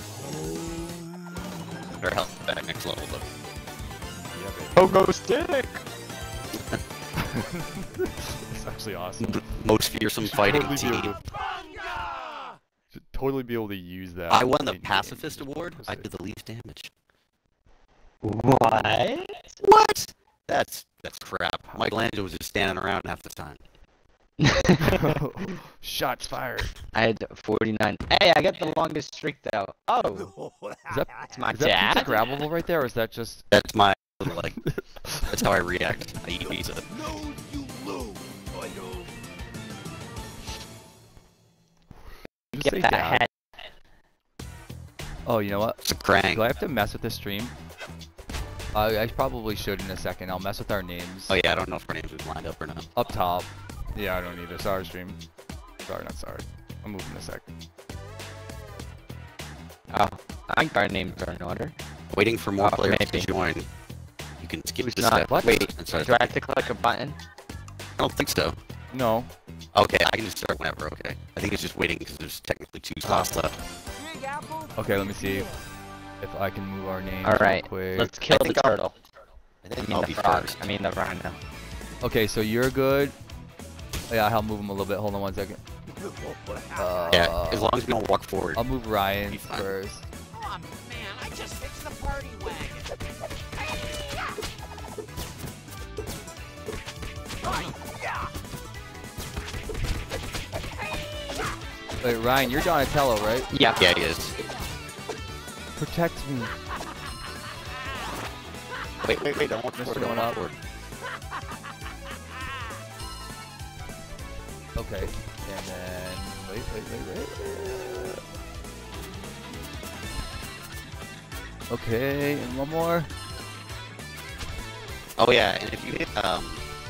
Better health back next level though. Pogo stick. it's actually awesome. The most fearsome fighting totally be team. to, should totally be able to use that. I won the pacifist in- award. I was did the least damage. What? What? That's that's crap. Michelangelo was just standing around half the time. Shots fired. I had 49. Hey, I got the longest streak though. Oh, Is that, it's my is dad. pizza grabbable right there, or is that just? That's my like. That's how I react. I eat pizza. Just Get say that dab. head. Oh, you know what? It's a crank. Do I have to mess with this stream? Uh, I probably should in a second. I'll mess with our names. Oh yeah, I don't know if our names is lined up or not. Up top. Yeah, I don't either. Sorry, stream. Sorry, not sorry. I'm moving in a second. Oh, I think our names are in order. Waiting for more Oh, players maybe. to join. You can skip Who's this not? step. What? Wait, I'm sorry. Do I have to click a button? I don't think so. No. Okay, I can just start whenever. Okay. I think it's just waiting because there's technically two slots left. Okay, let me see if I can move our names. All real quick. let's kill the think I'll- turtle. I I think mean I'll the be frog. first. I mean the rhino. Okay, so you're good. Yeah, I'll move him a little bit. Hold on one second. Uh, Yeah, as long as we don't walk forward. I'll move Ryan first. Oh man, I just fixed the party wagon. Wait, Ryan, you're Donatello, right? Yeah. Yeah, he is. Protect me. Wait, wait, wait! Don't walk Mr. forward. Don't One Up. forward. Okay, and then wait, wait, wait, wait. Okay, and one more. Oh yeah, and if you hit um,